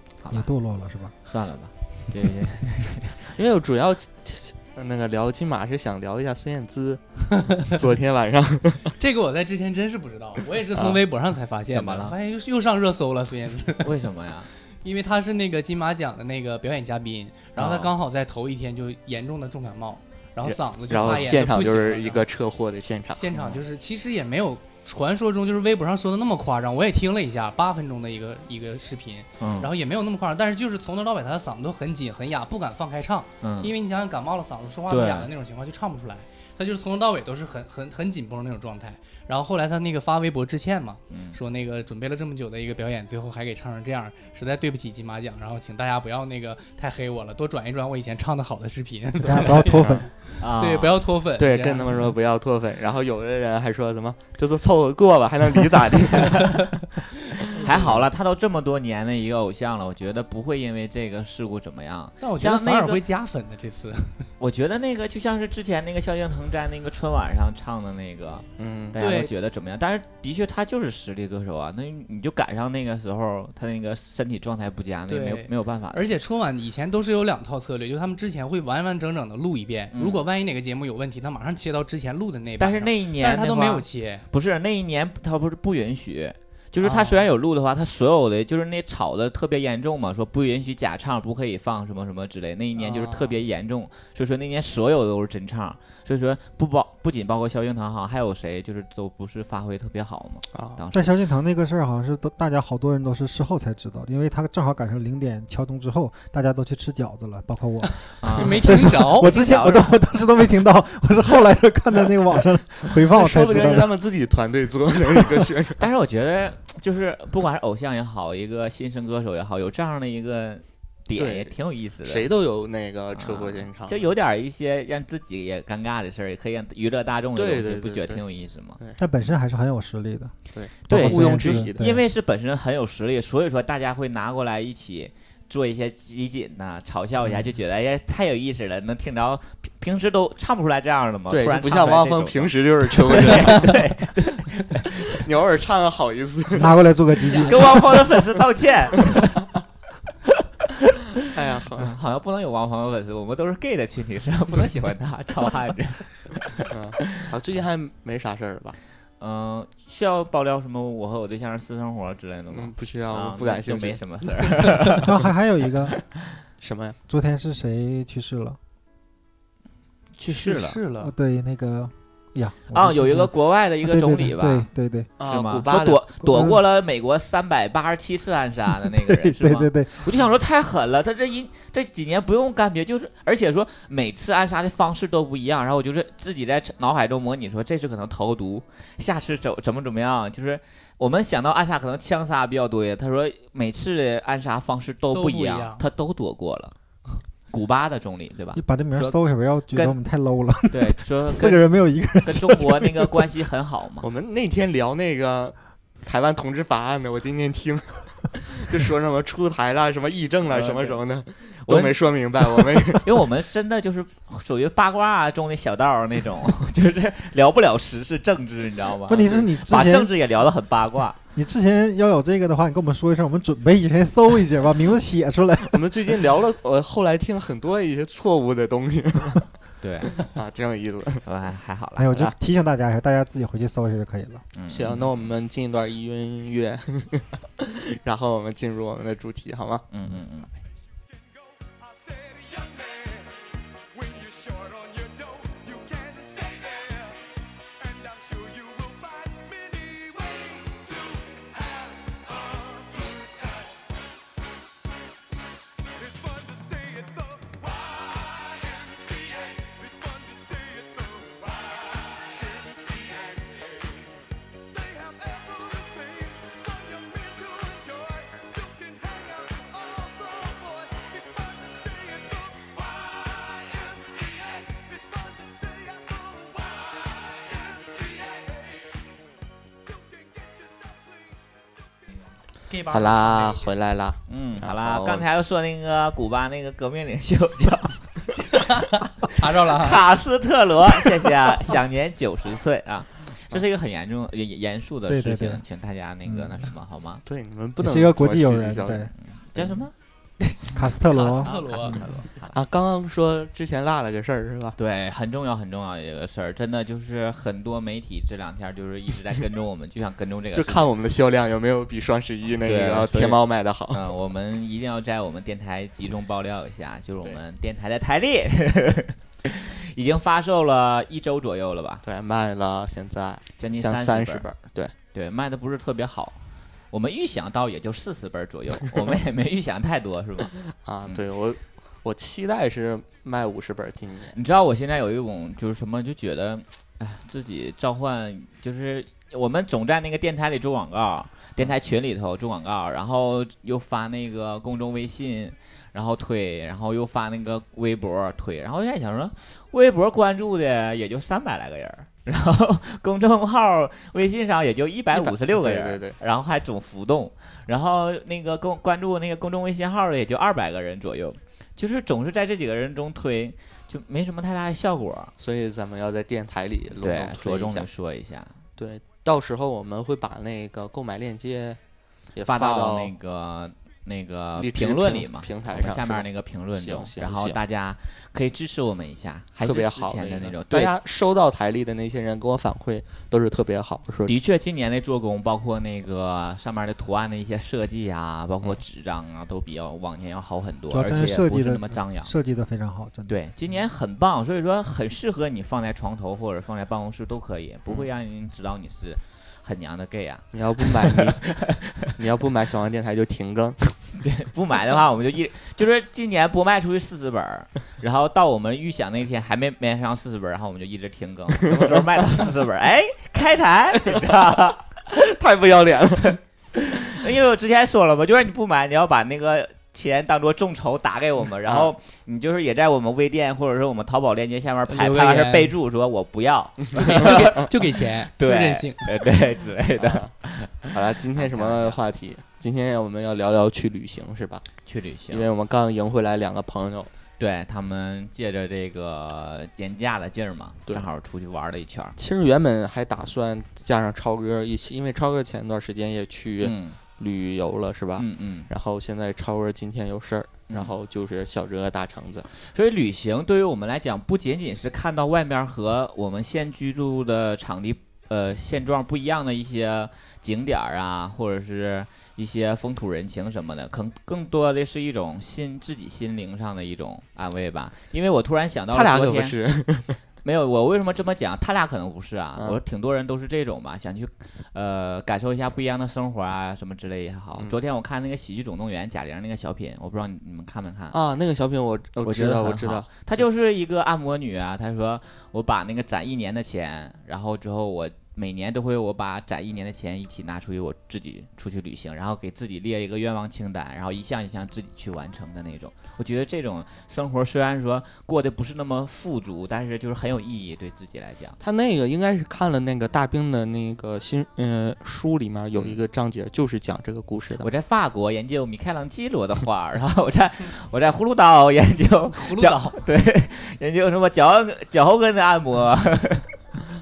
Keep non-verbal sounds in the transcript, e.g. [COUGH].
好也 [LAUGHS] 吧，堕落了 [LAUGHS] 是吧？算了吧，这个因为我主要呃那个聊金马是想聊一下孙燕 [LAUGHS] 姿，昨天晚上这个我在之前真是不知道，我也是从微博上才发现的，怎么了发现又又上热搜了孙燕姿，为什么 [LAUGHS] 呀？因为她是那个金马奖的那个表演嘉宾，然后她哦刚好在头一天就严重的重感冒，然后嗓子就然后发炎得现场不就行是了一个车祸的现场，现场就是其实也没有传说中就是微博上说的那么夸张，我也听了一下八分钟的一个一个视频，嗯，然后也没有那么夸张，但是就是从头到尾她的嗓子都很紧很哑，不敢放开唱，嗯，因为你想想感冒了嗓子说话不对哑的那种情况就唱不出来，她就是从头到尾都是很很很紧绷的那种状态。然后后来她那个发微博致歉嘛，嗯说那个准备了这么久的一个表演，最后还给唱成这样，实在对不起金马奖，然后请大家不要那个太黑我了，多转一转我以前唱的好的视频，大家不要脱 [LAUGHS] 粉，啊， [LAUGHS] 对，不要脱 [LAUGHS] 粉，对，这跟样他们说不要脱粉，然后有的人还说什么就是凑合过吧，还能离咋地？还好了，他都这么多年的一个偶像了，我觉得不会因为这个事故怎么样。但我觉得像那反而个会加粉的 [LAUGHS] 这次。我觉得那个就像是之前那个萧敬腾在那个春晚上唱的那个， [LAUGHS] 嗯，大家对都觉得怎么样？但是的确他就是实力歌手啊，那你就赶上那个时候他那个身体状态不佳，那对没有没有办法的。而且春晚以前都是有两套策略，就他们之前会完完整整的录一遍，嗯如果万一哪个节目有问题，他马上切到之前录的那版但上。是那一年但是他的都没话有切，不是那一年他不是不允许，就是他哦虽然有录的话，他所有的就是那吵的特别严重嘛，说不允许假唱，不可以放什么什么之类。那一年就是特哦别严重，所以说那年所有都是真唱，所以说不包不仅包括萧敬腾哈，还有谁就是都不是发挥特别好 [LAUGHS] 嘛。啊，当时但萧敬腾那个事儿好像是都大家好多人都是事后才知道的，因为他正好赶上零点敲钟之后，大家都去吃饺子了，包 [LAUGHS] 括我。啊就没听 [LAUGHS] 着。我之前我都我当时都没听到，我是后来是看到那个网上 [LAUGHS] 回放我才说不知定道是他的。们自己团队做的一个宣传。但是我觉得就是不管是偶像也好，一个新生歌手也好，有这样的一个点对也挺有意思的。 [LAUGHS] 谁都有那个车祸啊现场，就有点儿一些让自己也尴尬的事儿，也可以让娱乐大众的对东西，对不对觉得对挺有意思吗？但本身还是很有实力的，对包括毋庸孙置燕姿疑的对因为是本身很有实力，所以说大家会拿过来一起做一些集锦呐、嘲笑嗯一下，就觉得哎呀太有意思了，能听着平平时都唱不出来这样的嘛，对，突就然不唱像出来汪这峰种平 [LAUGHS] 时就是车祸现场，你偶尔唱个好一次。拿过来做 [LAUGHS] 个集锦。跟汪峰的粉丝道歉， [LAUGHS] [LAUGHS] 哎呀， [LAUGHS] 好，好像不能有汪峰的粉丝，我们都是 gay 的群体，是吧？不能喜欢他，糙汉 [LAUGHS] 子。嗯，好，最近还没啥事儿了吧？嗯，需要爆料什么我和我对象的私生活之类的嗯吗，？不需要，啊我不感那兴就没趣。什么事 [LAUGHS] 儿。然后还还有一个，什么呀？昨天是谁去世了？去去世啊了，对，那个哎呀呃啊，有一个国外的一一个总理吧，对对对是啊，古吗？说巴的躲躲嗯过了美国三百八十七次暗杀的那个对 [LAUGHS] 人，是对吗？对对，我就想说太狠了，他这一这几年不用干别，就是而且说每次暗杀的方式都不一样，然后我就是自己在脑海中模拟说这次可能投毒，下次怎怎么怎么样，就是我们想到暗杀可能枪杀比较多一点，他说每次的暗杀方式都都不不一样，样他都躲过了。古巴的总理对吧你？把这名儿说搜一下，不要觉得跟我们太 low 了， [LAUGHS] 对，说四个跟人没有一个人跟中国那个关系很好嘛。 [LAUGHS] 我们那天聊那个台湾同志法案呢，我今天听 [LAUGHS] 就说什么出台了、什么议政了、嗯什么什么的，我都没说明啊 [LAUGHS] 白。我们因为我们真的就是属于八卦啊中的小道儿那种， [LAUGHS] 就是聊不了时事政治，你知道吗？问题是你之把政前治也聊得很八卦。你之前要有这个的话，你跟我们说一声，我们准备一下，先搜一下，把 [LAUGHS] 名字写出来。我们最近聊了，我后来听了很多一些错误的东西 [LAUGHS] 对，啊，挺有意思。还还好了。哎，我就是吧提醒大家一下，大家自己回去搜一下就可以了。嗯行，那我们进一段音乐， [LAUGHS] 然后我们进入我们的主题，好吗？嗯嗯嗯， I said, young man, when you're short on your dough, you can stay there. And I'm sure you will find many ways to have a good time. It's fun to stay at the YMCA. It's fun to stay at the YMCA. They have everything for your men to enjoy. You can hang out with all the boys. It's fun to stay at the YMCA. It's fun to stay at the YMCA. You can get yourself clean. 好啦，回来啦。嗯，好然啦后，刚才又说那个古巴那个革命领袖叫查着了啊哈。卡斯特罗， [LAUGHS] 谢谢啊，享年九十岁啊。这是一个很严重、严严肃的对事对情，对请大家那个嗯那什么好吗？对，你们不也能是一个国这么际友戏剧人，效应对，叫什么？卡斯特罗卡斯特罗啊卡斯特罗。啊。刚刚说之前落了个事儿是吧？对，很重要很重要的一个事儿，真的就是很多媒体这两天就是一直在跟踪我们，就想跟踪这个就事情。看我们的销量有没有比双十一那对个所以天猫卖的好。嗯、我们一定要在我们电台集中爆料一下，就是我对们电台的台历 [LAUGHS] 已经发售了一周左右了吧，对，卖了现在将近将三三十十本儿，本儿，对，对，卖的不是特别好。我们预想到也就四十本儿左右，我们也没预想太多，是吧？ [LAUGHS] 啊嗯，对我，我期待是卖五十本儿今年。你知道我现在有一种就是什么，就觉得，哎，自己召唤就是我们总在那个电台里做广告，电台群里头做广告，然后又发那个公众微信，然后推，然后又发那个微博推，然后我现在想说，微博关注的也就三百来个人儿。然后 [LAUGHS] 公众号、微信上也就一百五十六个人儿，对对对然后还总浮动，然后那个公关注那个公众微信号的也就二百个人左右，就是总是在这几个人中推，就没什么太大的效果。所以咱们要在电台里隆对重，着推一重下的。说一下，对，到时候我们会把那个购买链接也发到那个那个荔枝评论里嘛，平我台们上下是吧面那个评论中行，行然后行大家可以支持我们一下，还是特别之好前一的个那种，大对，家收到台历的那些人给我反馈都是特别好，说的确，今年的做工，包括那个上面的图案的一些设计啊，包嗯括纸张啊，都比较往年要好很多，主要而真是且设不计是的嗯那么张扬。设计的非常好，真的。对，今年很棒，所以说很适合你放在床头或者放在办公室都可以，不嗯会让人知道你是很娘的 gay 啊。你要不买你你要不买小王电台就停更， [LAUGHS] 不买的话，我们就一 [LAUGHS] 就是今年不卖出去四十本儿，然后到我们预想那天还没卖上四十本儿，然后我们就一直停更，什么时候卖到四十本 [LAUGHS] 儿？哎，开台，你知道吧太不要脸了。 [LAUGHS] 因为我之前说了嘛，就是你不买，你要把那个钱当做众筹打给我 [LAUGHS] 们，然后你就是也在我们微店或者是我们淘宝链接下面排留个排完事言备注说我 [LAUGHS] 不要，就给就给就给钱，就对，任性。呃，对之类的。啊好了，今天什么话题？今天我们要聊聊 [LAUGHS] 去旅行是吧？去旅因为行，我们刚赢回来两个朋友，对他们借着这个年假的劲儿嘛，对正好出去玩了一圈儿。其实原本还打算加上超哥一起，因为超哥前段时间也去嗯旅游了是吧？嗯嗯，然后现在超哥今天有事儿，嗯然后就是小哲大橙子，所以旅行对于我们来讲，不仅仅是看到外面和我们现居住的场地呃现状不一样的一些景点儿啊，或者是一些风土人情什么的，可能更多的是一种心自己心灵上的一种安慰吧。因为我突然想到了他俩昨可不天是，没有，我为什么这么讲？他俩可能不是啊，嗯我说挺多人都是这种吧，想去，呃，感受一下不一样的生活啊，什么之类也好。嗯昨天我看那个《喜剧总动员》贾玲那个小品，我不知道你你们看没看？啊，那个小品我我觉知得道，很我知好道，她就是一个按摩女啊。她说我把那个攒一年的钱，然后之后我每年都会我把攒一年的钱一起拿出去，我自己出去旅行，然后给自己列一个愿望清单，然后一项一项自己去完成的那种。我觉得这种生活虽然说过得不是那么富足，但是就是很有意义，对自己来讲。他那个应该是看了那个大兵的那个新呃书里面有一个章节，就是讲这个故事的嗯我。在法国研究米开朗基罗的画儿，然后我在我在葫芦岛研究 [LAUGHS] 葫芦脚岛，对研究什么脚脚后跟的按摩，